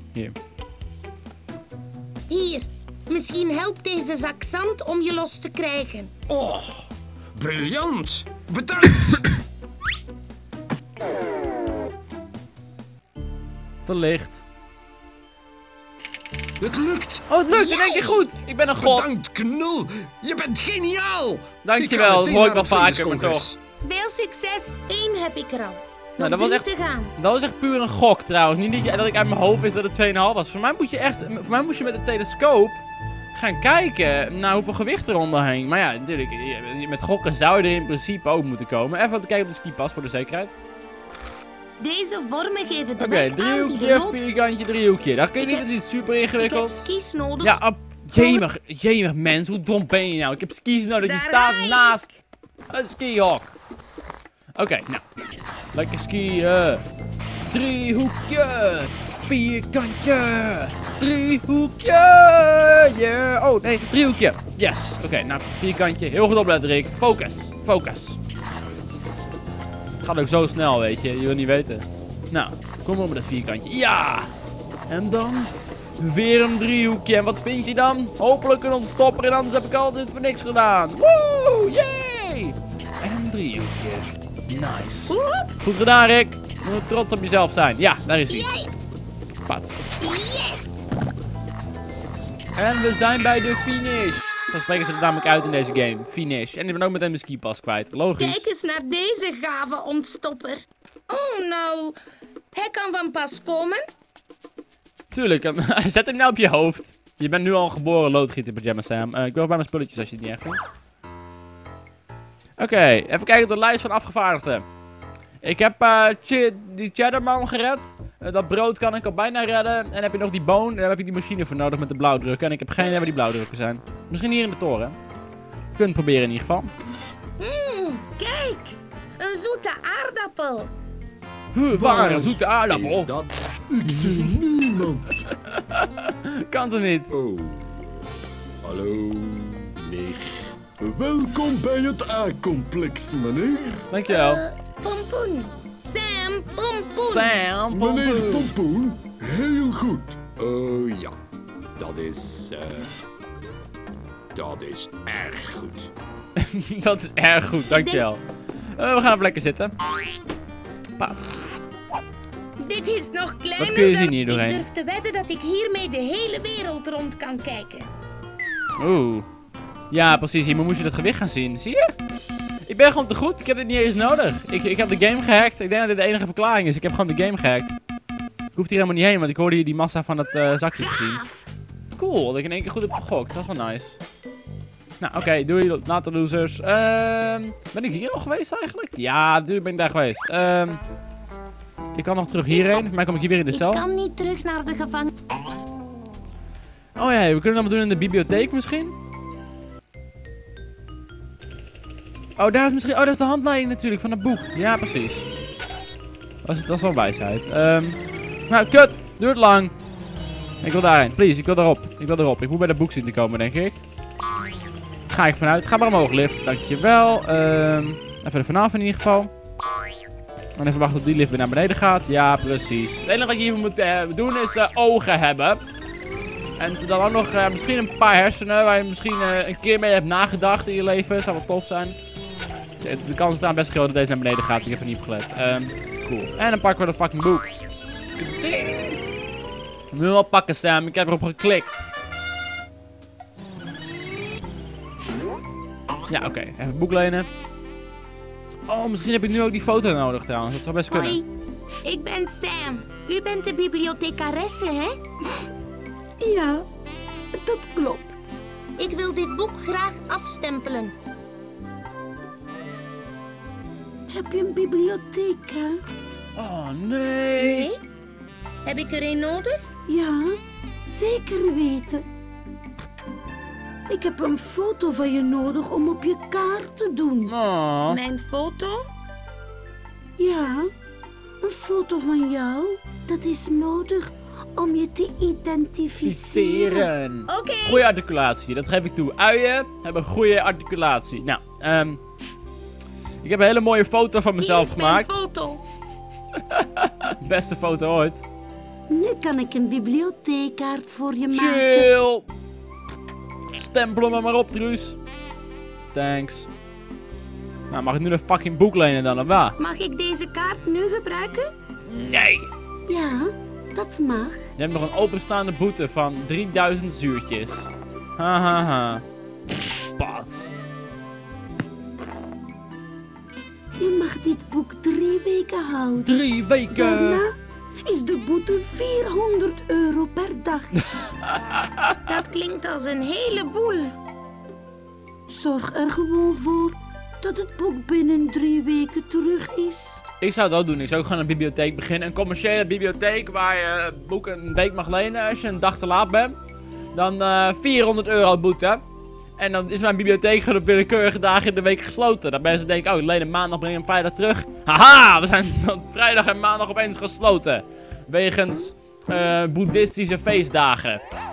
Hier. Hier, misschien helpt deze zak zand om je los te krijgen. Oh, briljant. Bedankt. Te licht. Het lukt. Oh, het lukt in één keer goed! Ik ben een god! Bedankt, knul. Je bent geniaal. Dankjewel, dat hoor ik wel vaker, maar toch. Veel succes, één heb ik er al. Nou, dat was echt-. Dat was echt puur een gok trouwens. Niet dat, je, dat ik uit mijn hoofd wist dat het 2,5 was. Voor mij moet je echt. Voor mij moest je met een telescoop gaan kijken naar hoeveel gewicht er onderheen. Maar ja, natuurlijk. je- Met gokken zou je er in principe ook moeten komen. Even kijken op de skipas voor de zekerheid. Deze vormen geven Oké, driehoekje, vierkantje, driehoekje. Dat kun je Ik niet, dat is super Ik heb ingewikkeld. skis nodig. Ja, op, jemig, jemig mens, hoe dom ben je nou? Ik heb skis nodig, je staat ik. naast een skihok. Oké, nou. Lekker skiën. Driehoekje. Vierkantje. Driehoekje. Yeah. Oh, nee, driehoekje. Yes. Oké, nou, vierkantje. Heel goed opletten, Rick. Focus. Focus. Het gaat ook zo snel, weet je. Je wil niet weten. Nou, kom maar met dat vierkantje. Ja. En dan weer een driehoekje. En wat vind je dan? Hopelijk een ontstopper. En anders heb ik altijd voor niks gedaan. Woe, yay. En een driehoekje. Nice. Goed gedaan, Rick. Je moet trots op jezelf zijn. Ja, daar is hij. Pats. En we zijn bij de finish. Zo spreken ze het namelijk uit in deze game. Finish. En ik ben ook meteen mijn skipas kwijt. Logisch. Kijk eens naar deze gave ontstopper. Oh, nou. Hij kan van pas komen. Tuurlijk. Zet hem nou op je hoofd. Je bent nu al geboren loodgieter, Pyjama Sam. Eh, ik wil bij mijn spulletjes als je het niet erg vindt. Oké, even kijken op de lijst van afgevaardigden. Ik heb Ch- die Cheddarman gered. Eh, dat brood kan ik al bijna redden. En heb je nog die boon. En daar heb ik die machine voor nodig met de blauwdrukken. En ik heb geen idee waar die blauwdrukken zijn. Misschien hier in de toren. Je kunt het proberen in ieder geval. Hmm, kijk. Een zoete aardappel. Huh, waar? Een zoete aardappel. Is dat? Ik zie niemand. Kan toch niet? Oh. Hallo, leeg. Welkom bij het A-complex, meneer. Dankjewel. Eh, pompoen. Sam, pompoen. Sam, Meneer pompoen. Pompoen, heel goed. Oh ja, dat is... eh, dat is erg goed. dat is erg goed, dankjewel. Eh, we gaan even lekker zitten. Pats. Dit is nog kleiner Wat kun je zien hier doorheen? Ik durf te wedden dat ik hiermee de hele wereld rond kan kijken. Oeh. Ja, precies. Hier moest je dat gewicht gaan zien. Zie je? Ik ben gewoon te goed. Ik heb dit niet eens nodig. Ik, ik heb de game gehackt. Ik denk dat dit de enige verklaring is. Ik heb gewoon de game gehackt. Ik hoef hier helemaal niet heen, want ik hoorde hier die massa van het eh, zakje te zien. Cool, dat ik in één keer goed heb gegokt. Dat is wel nice. Nou, oké. doei, later losers. Ehm, ben ik hier al geweest eigenlijk? Ja, natuurlijk ben ik daar geweest. Ehm, ik kan nog terug hierheen. Voor mij kom ik hier weer in de Ik cel. kan niet terug naar de gevangenis. Oh ja, we kunnen dat doen in de bibliotheek misschien. Oh, daar is misschien. Oh, dat is de handleiding natuurlijk van het boek. Ja, precies. Dat is, dat is wel wijsheid. Ehm nou, kut. Duurt lang. Ik wil daarheen. Please, ik wil daarop. Ik wil erop. Ik moet bij dat boek zien te komen, denk ik. Ga ik vanuit. Ga maar omhoog, lift. Dankjewel. Ehm even er vanaf in ieder geval. En even wachten tot die lift weer naar beneden gaat. Ja, precies. Het enige wat je hier moet eh, doen is eh, ogen hebben. En ze dan ook nog eh, misschien een paar hersenen waar je misschien een keer mee hebt nagedacht in je leven. Zou wel tof zijn. De, de kans is daar best groot dat deze naar beneden gaat. Ik heb er niet op gelet. Ehm, cool. En dan pakken we dat fucking boek. Moet hem wel pakken, Sam. Ik heb erop geklikt. Ja, oké. Even het boek lenen. Oh, misschien heb ik nu ook die foto nodig trouwens. Dat zou best kunnen. Hoi, ik ben Sam. U bent de bibliothecaresse, hè? Ja, dat klopt. Ik wil dit boek graag afstempelen. Heb je een bibliotheek, hè? Oh, nee. Nee? Heb ik er een nodig? Ja, zeker weten. Ik heb een foto van je nodig om op je kaart te doen. Oh. Mijn foto? Ja, een foto van jou. Dat is nodig om je te identificeren. Ficeren. Oké. Goeie articulatie, dat geef ik toe. Uien hebben goede articulatie. Nou, ehm ik heb een hele mooie foto van mezelf Hier is mijn gemaakt. foto. Beste foto ooit. Nu kan ik een bibliotheekkaart voor je maken. Chill. Stempel hem maar op, Truus. Thanks. Nou, mag ik nu een fucking boek lenen dan, of waar? Mag ik deze kaart nu gebruiken? Nee. Ja, dat mag. Je hebt nog een openstaande boete van 3000 zuurtjes. Ha ha ha. Pat. Je mag dit boek drie weken houden. Drie weken. Daarna boete 400 euro per dag. Dat klinkt als een heleboel. Zorg er gewoon voor dat het boek binnen drie weken terug is. Ik zou dat doen. Ik zou ook gewoon een bibliotheek beginnen. Een commerciële bibliotheek waar je boeken een week mag lenen als je een dag te laat bent. Dan eh 400 euro boete. En dan is mijn bibliotheek gewoon op willekeurige dagen in de week gesloten. Dat mensen denken, oh, ik leen hem maandag, breng hem vrijdag terug. Haha, we zijn dan vrijdag en maandag opeens gesloten. Wegens eh, boeddhistische feestdagen.